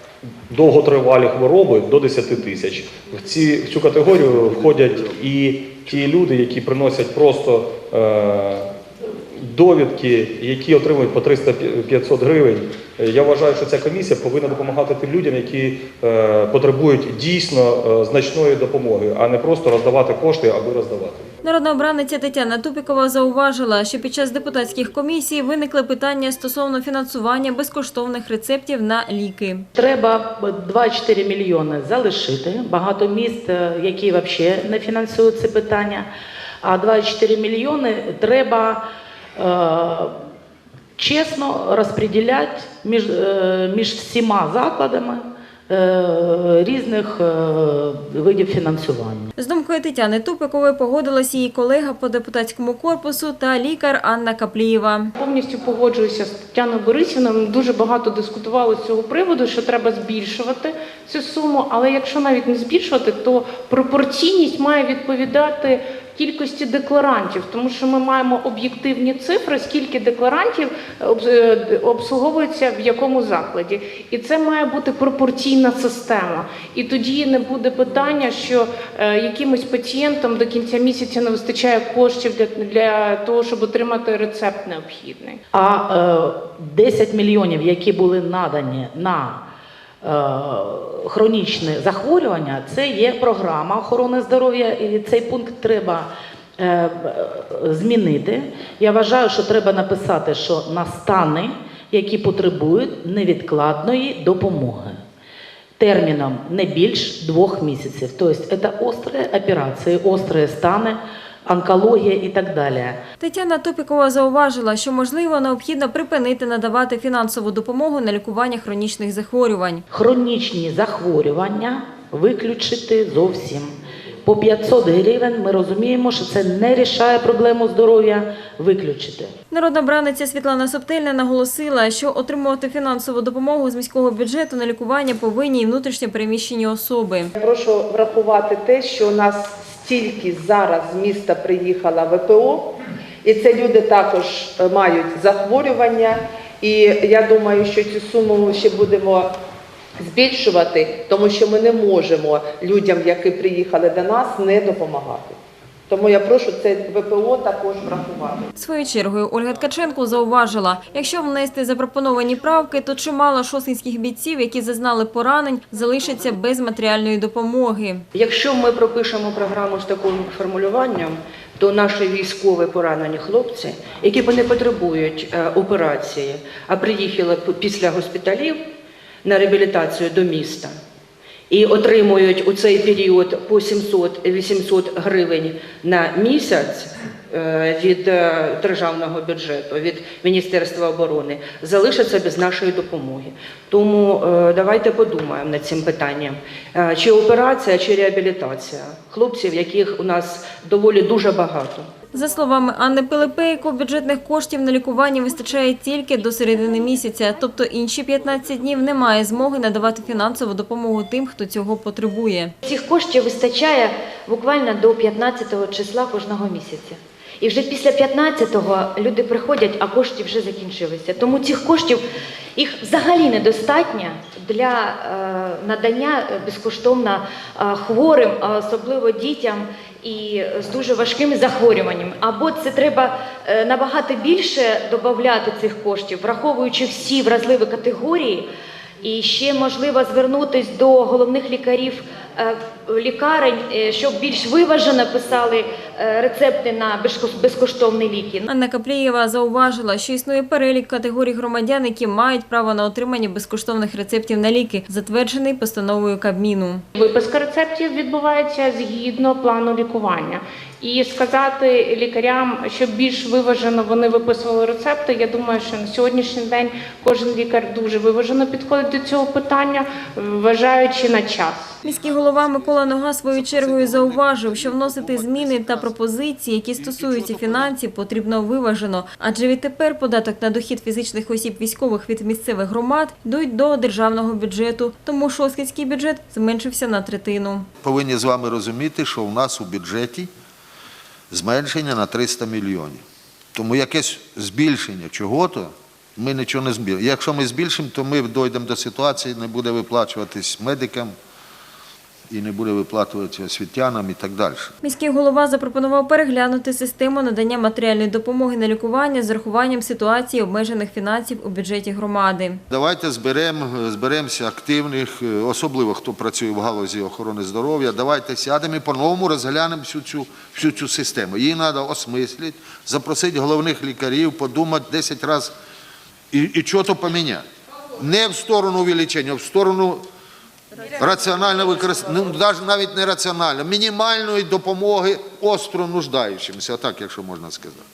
довготривалі хвороби до 10 тисяч. В, ці, в цю категорію входять і ті люди, які приносять просто е, довідки, які отримують по 300-500 гривень. Е, Я вважаю, що ця комісія повинна допомагати тим людям, які е, потребують дійсно е, значної допомоги, а не просто роздавати кошти, аби роздавати. Народна обраниця Тетяна Тупікова зауважила, що під час депутатських комісій виникли питання стосовно фінансування безкоштовних рецептів на ліки. Треба 2,4 мільйони залишити. Багато міст, які взагалі не фінансують це питання. А 2,4 мільйони треба чесно розподіляти між, е, між всіма закладами е, різних е, видів фінансування. З думкою Тетяни Тупикової погодилась її колега по депутатському корпусу та лікар Анна Каплієва. Повністю погоджуюся з Тетяною Борисівною. Ми дуже багато дискутували з цього приводу, що треба збільшувати цю суму. Але якщо навіть не збільшувати, то пропорційність має відповідати кількості декларантів, тому що ми маємо об'єктивні цифри, скільки декларантів обс- е, обслуговується в якому закладі, і це має бути пропорційна система. І тоді не буде питання, що е, якимось пацієнтам до кінця місяця не вистачає коштів для, для того, щоб отримати рецепт необхідний. А е, 10 мільйонів, які були надані на е, хронічне захворювання, це є програма охорони здоров'я, і цей пункт треба е, е, змінити. Я вважаю, що треба написати, що на стани, які потребують невідкладної допомоги. Терміном не більш двох місяців. Тобто це острі операції, острі стани, онкологія і так далі. Тетяна Тупікова зауважила, що можливо необхідно припинити надавати фінансову допомогу на лікування хронічних захворювань. Хронічні захворювання виключити зовсім. По 500 гривень ми розуміємо, що це не рішає проблему здоров'я виключити. Народна браниця Світлана Соптельна наголосила, що отримувати фінансову допомогу з міського бюджету на лікування повинні і внутрішньо переміщені особи. Прошу врахувати те, що у нас стільки зараз з міста приїхала ВПО, і це люди також е, мають захворювання. І я думаю, що цю суму ми ще будемо збільшувати, тому що ми не можемо людям, які приїхали до нас, не допомагати. Тому я прошу це ВПО також врахувати. Своєю чергою Ольга Ткаченко зауважила, якщо внести запропоновані правки, то чимало шосткінських бійців, які зазнали поранень, залишаться без матеріальної допомоги. Якщо ми пропишемо програму з таким формулюванням, то наші військові поранені хлопці, які не потребують е, операції, а приїхали після госпіталів на реабілітацію до міста і отримують у цей період по 700-800 гривень на місяць е, від е, державного бюджету, від Міністерства оборони, залишаться без нашої допомоги. Тому е, давайте подумаємо над цим питанням. Чи операція, чи реабілітація хлопців, яких у нас доволі дуже багато. За словами Анни Пилипейко, бюджетних коштів на лікування вистачає тільки до середини місяця, тобто інші 15 днів немає змоги надавати фінансову допомогу тим, хто цього потребує. Цих коштів вистачає буквально до 15 числа кожного місяця. І вже після 15-го люди приходять, а коштів вже закінчилися. Тому цих коштів їх взагалі недостатньо для е, надання безкоштовно е, хворим, особливо дітям і з дуже важкими захворюваннями. Або це треба е, набагато більше додати цих коштів, враховуючи всі вразливі категорії. І ще можливо звернутися до головних лікарів е, лікарень, е, щоб більш виважено писали е, рецепти на безкош- безкоштовні ліки. Анна Каплієва зауважила, що існує перелік категорій громадян, які мають право на отримання безкоштовних рецептів на ліки, затверджений постановою Кабміну. Виписка рецептів відбувається згідно плану лікування. І сказати лікарям, щоб більш виважено вони виписували рецепти. Я думаю, що на сьогоднішній день кожен лікар дуже виважено підходить до цього питання, вважаючи на час. Міський голова Микола Нога своєю чергою зауважив, що вносити зміни та пропозиції, які стосуються фінансів, потрібно виважено, адже відтепер податок на дохід фізичних осіб військових від місцевих громад йдуть до державного бюджету, тому шосткинський бюджет зменшився на третину. повинні з вами розуміти, що у нас у бюджеті зменшення на 300 мільйонів. Тому якесь збільшення чого-то ми нічого не збільшимо. Якщо ми збільшимо, то ми дійдемо до ситуації, не буде виплачуватись медикам і не буде виплачуватися освітянам і так далі. Міський голова запропонував переглянути систему надання матеріальної допомоги на лікування з урахуванням ситуації обмежених фінансів у бюджеті громади. Давайте зберемо, зберемося активних, е, особливо хто працює в галузі охорони здоров'я. Давайте сядемо і по-новому розглянемо всю цю, всю цю систему. Її треба осмислити, запросити головних лікарів, подумати 10 разів і, і що то поміняти. Не в сторону увеличення, а в сторону раціонального використання, ну, навіть- навіть не раціонально, мінімальної допомоги остро нуждаючимся, так якщо можна сказати.